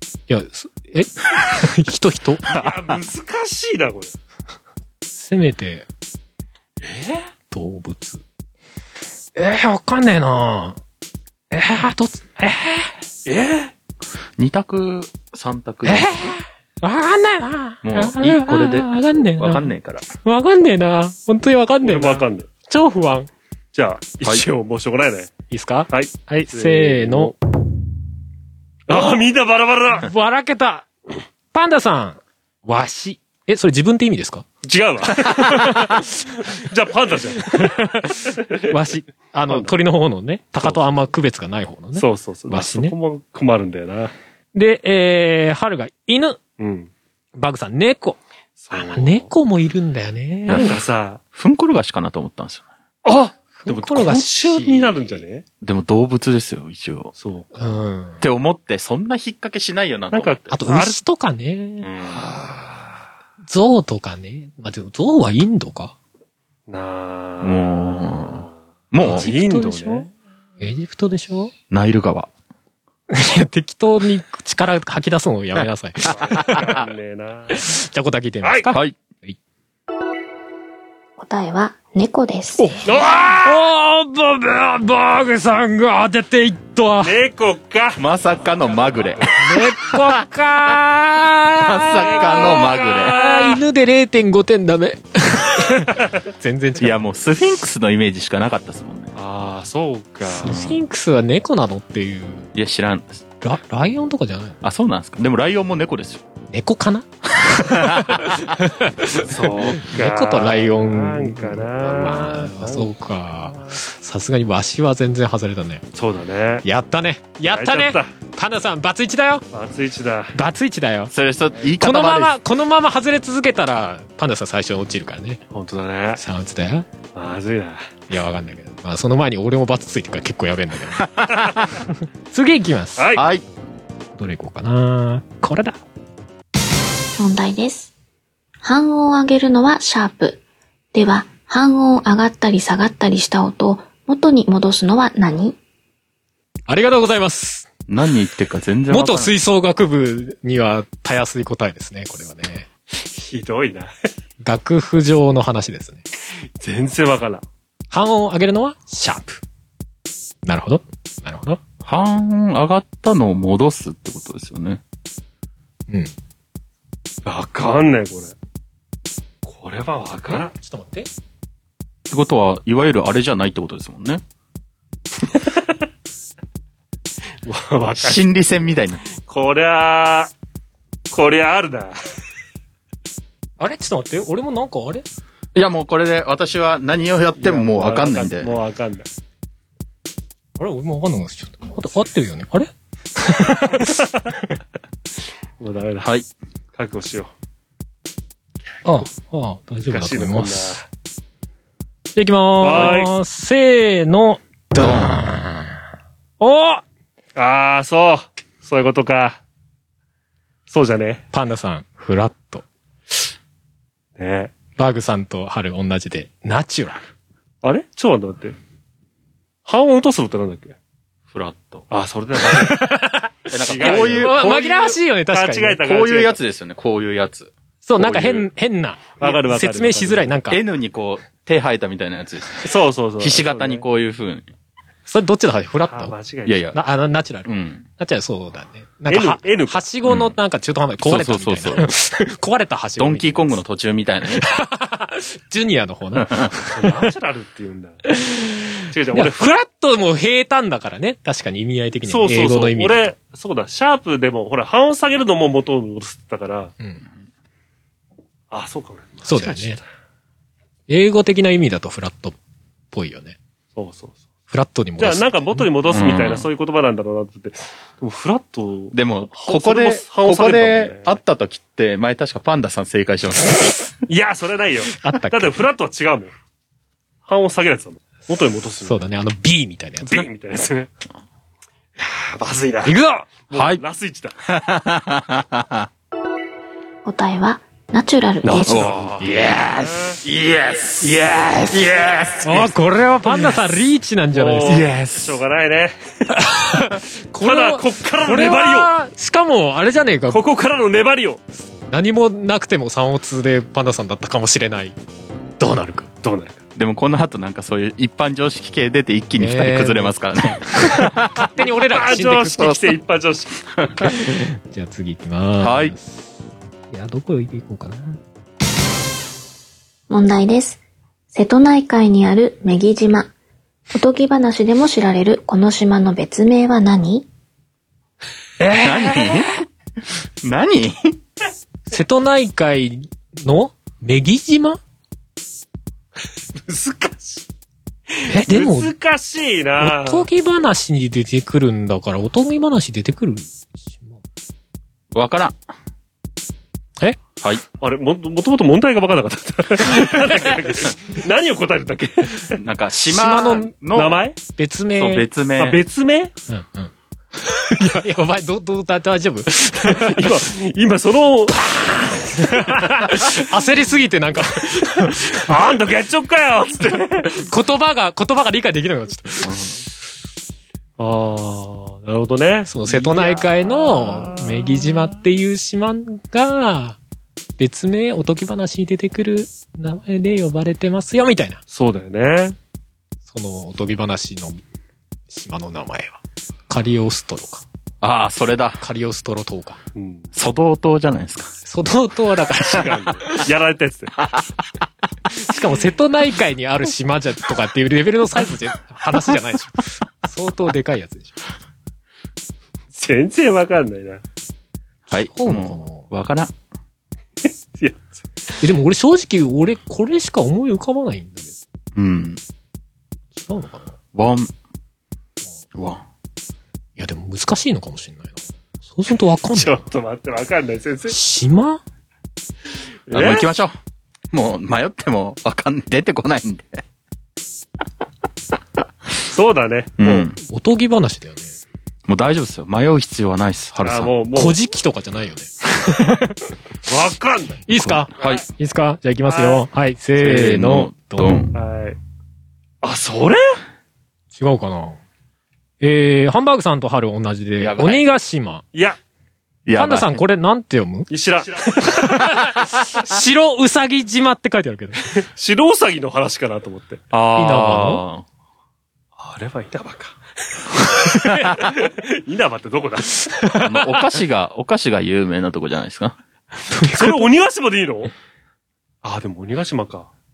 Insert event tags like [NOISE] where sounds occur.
いや、すえ [LAUGHS] 人人あ、難しいな、これ。せめて、え動物。えー、わかんねえなえー、どっち、ええ二択、三択。ー、えー、わかんないなもういいこれでわかんねえな。わかんねえから。わかんねえな。本当にわかんねえ俺もわな。かんない。超不安。いじゃあ、はい一応もうしょうがないね。いですかはい。はい、せーの。ああ、みんなバラバラだばらけたパンダさんわし。え、それ自分って意味で [LAUGHS] すか違うわ。じゃあ、パンダじゃん。わし。あの、鳥の方のね、鷹とあんま区別がない方のね。そうそうそう。わしねそこも困るんだよな。で、えー、春が犬。うん。バグさん、猫。そう猫もいるんだよなね。んかさ、ふんころがしかなと思ったんですよ。あででもも、ところが今週になるんじゃねでも動物ですよ、一応。そう。うんっ。て思って、そんな引っ掛けしないよなと思って。なんかあと、あれ牛とかうね。ん象とかね。まあ、でも象はインドか。なあ。もう、もう、インドでしょね。エジプトでしょ [LAUGHS] ナイル川。いや適当に力吐き出すのやめ [LAUGHS] なさい。じゃわかんねえな。あ答え聞いてみますか。はい。答えは猫です。あおーバババーグさんが当ててい [LAUGHS] ったあ猫か。まさかのまぐれ。猫かーまさかのまぐあー犬で0.5点ダメ。 [LAUGHS] 全然れ。い違う。や、もうスフィンクスのイメージしかなかったですもんね。ああ、そうか。スフィンクスは猫なのっていう。いや、知らんです。ラライオンとかじゃないのあ、そうなんですか。でもライオンも猫ですよ。猫かなそうか。猫とライオン。なんかな。まあ、そうか。さすがにわしは全然外れたね。そうだね。やったね。やったね。やっパンダさん、バツイチだよ。た。熱い位置だ。バツイチだよ。それ、そう、言いこ方のま悪いでま、このまま外れ続けたら、パンダさん最初に落ちるからね。本当だね。さあ、落ちたよ。まずいな。いや、わかんないけど。まあ、その前に俺もバツついてるから結構やべえんだけど。 [LAUGHS] 次行きます。はいす。。はい。どれ行こうかな。これだ。問題です。半音を上げるのはシャープ。では、半音上がったり下がったりした音を元に戻すのは何ありがとうございます。何言ってるか全然わかん元ない。吹奏楽部にはたやすい答えですね、これはね。ひどいな。楽譜上の話ですね。全然わからん。半音を上げるのはシャープ。なるほど。なるほど。半音上がったのを戻すってことですよね。うん。ちわかんない、これ。これはわからん。ょっと待って。ってことは、いわゆるあれじゃないってことですもんね。わわかる。 [LAUGHS] 心理戦みたいな。こりゃあ、こりゃあるな。あれちょっと待って。俺もなんかあれいや、もうこれで私は何をやってももうわかんないんで。もうわかんない。あれ俺もわかんなくなっちゃった。待って合ってるよね。あれもうダメだ。はい。覚悟しよああ、ああ、大丈夫う。だ難としい思ないこんまな。す。じゃあ行きまーす。せーの、ドーン。おーああ、そう。そういうことか。そうじゃね。パンダさん、フラット。ねバーグさんと春同じで、ナチュラル。あれちょ、っと待って。半音落とすのってなんだっけフラット。あ、それだ。え、なんか違うよこういう、まこう紛らわしいよね、確かにね。間違えたこういうやつですよね。こういうやつ。そう、なんかこうい変、変な。わかるわかる説明しづらい。なんか、 N にこう、手生えたみたいなやつです。そうそうそう。 [LAUGHS] ひし形にこういう風に。それどっちだフラあ、間ッ違えいやいや。やト。。な、あの、ナチュラルう。ん。ナチュラルそうだね。なんかは、 N はしごのうんなんか中途半端で壊れたみたいな。そうそう [LAUGHS] 壊れたはしご。ドンキーコングの途中みたいな。ジュニアの方な。ナチュラルって言うんだ。違う違う、いや俺、フラットも平坦だからね。確かに意味合い的にはそうそ英う語そのう意。味で。俺、そうだ、シャープでも、ほら、半音下げるのも元を戻すって言ったから、うん。あ、そうか、俺。そうだよ間違えねちゃっ。英語的な意味だとフラットっぽいよね。た。そうそうそフラットにう。じゃ戻あ、す。なんか元に戻すみたいな、うんそういう言葉なんだろうなってって。でも、フラット、でも、それここでも、半音こ下こげるもんねで会った時って、前確かパンダさん正解してます。いや、それないよ。あったっだってけフラットは違うもん。半音下げるやつだもん。元に戻す。そうだね。あの B みたいなやつビな。ンみたいなやつね。いやー、まずいな。いくぞははいい。ラスイチだ。答えはナチュラルです。イエスイエスイエスイエスあ、これはパンダさんリーチなんじゃないですかもうイエスしょうがないね。こたれだ、はこっからこのれ粘は、しかも、あれじゃねえりを。か。ここからの粘りを。何もなくても3を2でパンダさんだったかもしれない。どうなるか。どうなるか。でもこの後なんかそういう一般常識系出て一気に二人崩れますからね。勝手に俺らが一死ん般で常く識来て、一般常識。じゃあ次行きまーす。はい。ゃあどこ行こうかな。問題です。瀬戸内海にある女木島。おとぎ話でも知られるこの島の別名は何何 [LAUGHS] 何瀬戸内海の女木島 [LAUGHS] 難しえ、い。でも、難しいなおとぎ話に出てくるんだから、おとぎ話出てくる島わからん。えはい。あれ、も、もともと問題が分からなかった。何を答えるんだっけなんか、島の、名前別名。そう、別名。あ、別名うんうん。いや、やばい、ど、ど、だ大丈夫今、今その、焦りすぎてなんか、 [LAUGHS] あんたやっちょっかよつって。言葉が、言葉が理解できなくなっちゃった。あー、なるほどね。その瀬戸内海の、女木島っていう島が、別名、おとぎ話に出てくる名前で呼ばれてますよ、みたいな。そうだよね。その、おとぎ話の島の名前は。カリオストロか。ああ、それだ。カリオストロ島か。うん。ソドウ島じゃないですか。ソドウ島はだから違うんだよやられたやつ [LAUGHS] で。しかも瀬戸内海にある島じゃとかっていうレベルのサイズで話じゃないで [LAUGHS] しょ。相当でかいやつでしょ。全然わかんないな。はい。そうなのもうわからん。いや、えでも俺正直俺これしか思い浮かばないんだけうん。ど。違うのかないワン。ワン。やでも難しいのかもしれないな。そうするとわか [LAUGHS] んちなょい。っと待って、わかんない、先生。島あ、もう行きましょう。もう迷ってもわかん [LAUGHS] ない。出てこないんで。そうだね。うもう、ん。おとぎ話だよね。もう大丈夫ですよ。迷う必要はないです。春あさー、ん。もう、もう、古わ事記とかじゃないよね。かんない。いいっすかはい。いいですかじゃあ行きますよ。はい、せーの、ドドン。ン。はい。あ、それ違うかなえー、ハンバーグさんと春同じで、やばい鬼ヶ島。いや、パンダん。さんこれなんて読む知らん。白うさぎ島って書いてあるけど。白ウサギの話かなと思って。ああれは稲葉か。 [LAUGHS] 稲葉ってどこだそあのお菓子 [LAUGHS] が、お菓子が有名なとこじゃないですか。れ鬼ヶ島でいいのあー、でも鬼ヶ島か。